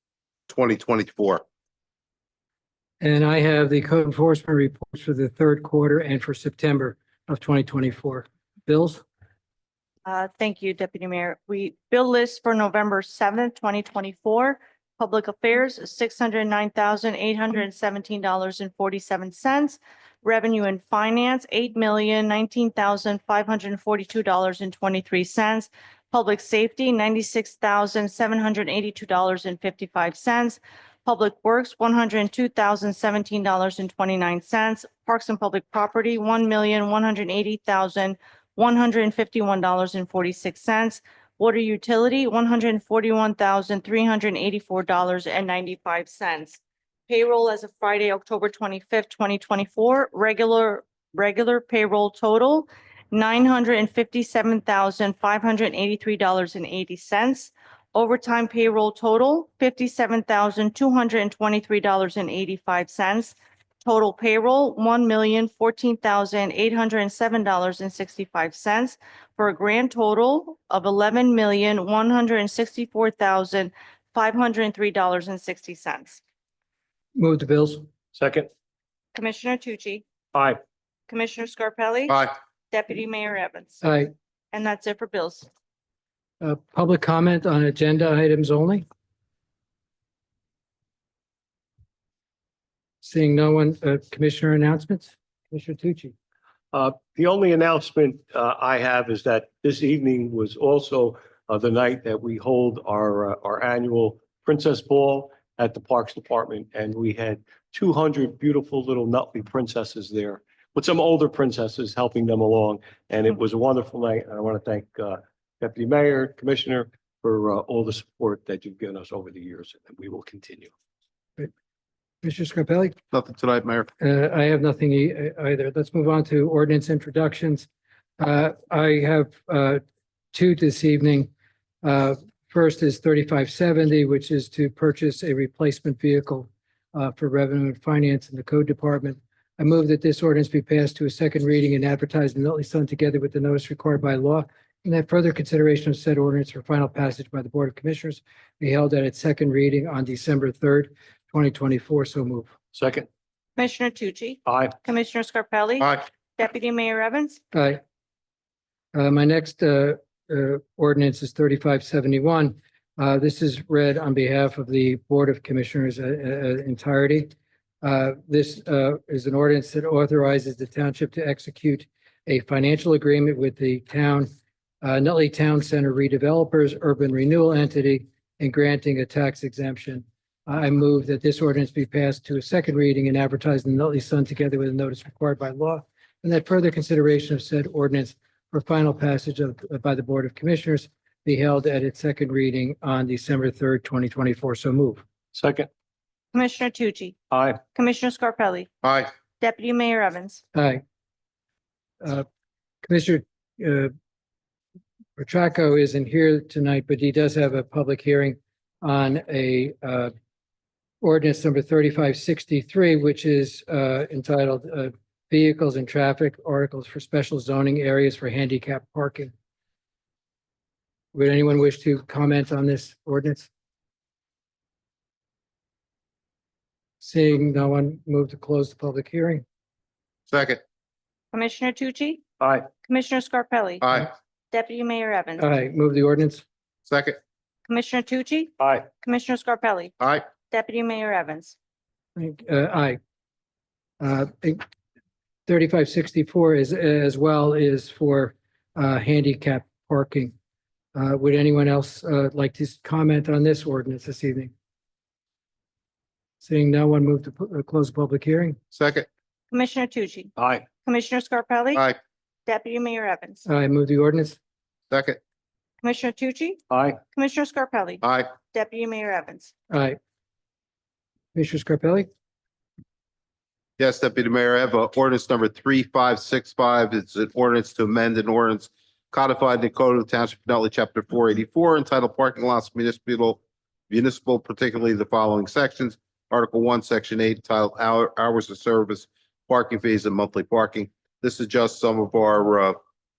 2024. And I have the code enforcement reports for the third quarter and for September of twenty twenty-four. Bills, Uh, Thank you, Deputy Mayor. We bill list for November seventh, twenty twenty-four. Public Affairs, six hundred nine thousand eight hundred seventeen dollars and forty-seven cents. Revenue and Finance, eight million nineteen thousand five hundred forty-two dollars and twenty-three cents. Public Safety, ninety-six thousand seven hundred eighty-two dollars and fifty-five cents. Public Works, one hundred two thousand seventeen dollars and twenty-nine cents. Parks and Public Property, one million one hundred eighty thousand one hundred and fifty-one dollars and forty-six cents. Water utility, one hundred and forty-one thousand, three hundred and eighty-four dollars and ninety-five cents. Payroll as of Friday, October twenty-fifth, twenty twenty-four, regular, regular payroll total, nine hundred and fifty-seven thousand, five hundred and eighty-three dollars and eighty cents. Overtime payroll total, fifty-seven thousand, two hundred and twenty-three dollars and eighty-five cents. Total payroll, one million fourteen thousand eight hundred and seven dollars and sixty-five cents for a grand total of eleven million one hundred and sixty-four thousand five hundred and three dollars and sixty cents. move the bills. Second. Commissioner Tucci, Aye. Commissioner Scarpelli, Aye. Deputy Mayor Evans. Aye. And that's it for bills. Uh, public comment on agenda items only. Seeing no one, uh, Commissioner announcements, Commissioner Tucci. Uh, The only announcement uh, I have is that this evening was also uh, the night that we hold our, uh, our annual Princess Ball at the Parks Department, and we had two hundred beautiful little Nutley princesses there with some older princesses helping them along, and it was a wonderful night. And I want to thank uh, Deputy Mayor, Commissioner, for uh, all the support that you've given us over the years, and we will continue. Commissioner Scarpelli? Nothing tonight, Mayor. Uh, I have nothing e- either. Let's move on to ordinance introductions. Uh, I have, uh, two this evening. Uh, first is thirty-five seventy, which is to purchase a replacement vehicle, uh, for revenue and finance in the code department. I move that this ordinance be passed to a second reading and advertised in the Nutley Sun together with the notice required by law. And that further consideration of said ordinance for final passage by the Board of Commissioners be held at its second reading on December third, twenty twenty-four. So move. Second, Commissioner Tucci, aye. Commissioner Scarpelli, Aye. Deputy Mayor Evans. Aye. Uh, my next, uh, uh, ordinance is thirty-five seventy-one. Uh, this is read on behalf of the Board of Commissioners, uh, uh, entirety. Uh, this, uh, is an ordinance that authorizes the township to execute a financial agreement with the town, uh, Nutley Town Center Redevelopers Urban Renewal Entity and granting a tax exemption. I move that this ordinance be passed to a second reading and advertised in the Nutley Sun together with a notice required by law and that further consideration of said ordinance for final passage of, by the Board of Commissioners be held at its second reading on December third, twenty twenty-four. So move. Second, Commissioner Tucci, aye. Commissioner Scarpelli, Aye. Deputy Mayor Evans. Aye. Uh, Commissioner, uh, Petracco isn't here tonight, but he does have a public hearing on a, uh, ordinance number thirty-five sixty-three, which is, uh, entitled, uh, Vehicles and Traffic Articles for Special Zoning Areas for Handicap Parking. Would anyone wish to comment on this ordinance? Seeing no one, move to close the public hearing. Second. Commissioner Tucci, Aye. Commissioner Scarpelli, Aye. Deputy Mayor Evans. Aye, move the ordinance. Second. Commissioner Tucci, Aye. Commissioner Scarpelli, Aye. Deputy Mayor Evans. Uh, aye. Uh, thirty-five sixty-four is, as well is for, uh, handicap parking. Uh, would anyone else, uh, like to comment on this ordinance this evening? Seeing no one, move to pu- uh, close the public hearing. Second. Commissioner Tucci, Aye. Commissioner Scarpelli. Aye. Deputy Mayor Evans. I move the ordinance. Second. Commissioner Tucci, Aye. Commissioner Scarpelli, Aye. Deputy Mayor Evans. Aye. Commissioner Scarpelli? Yes, Deputy Mayor, I have uh, ordinance number 3565. It's an ordinance to amend an ordinance codified in the Code of the Township of Nutley, Chapter 484, entitled Parking Lots Municipal, Municipal, particularly the following sections. Article 1, Section 8, titled Hour- Hours of Service, Parking Fees and Monthly Parking. This is just some of our uh,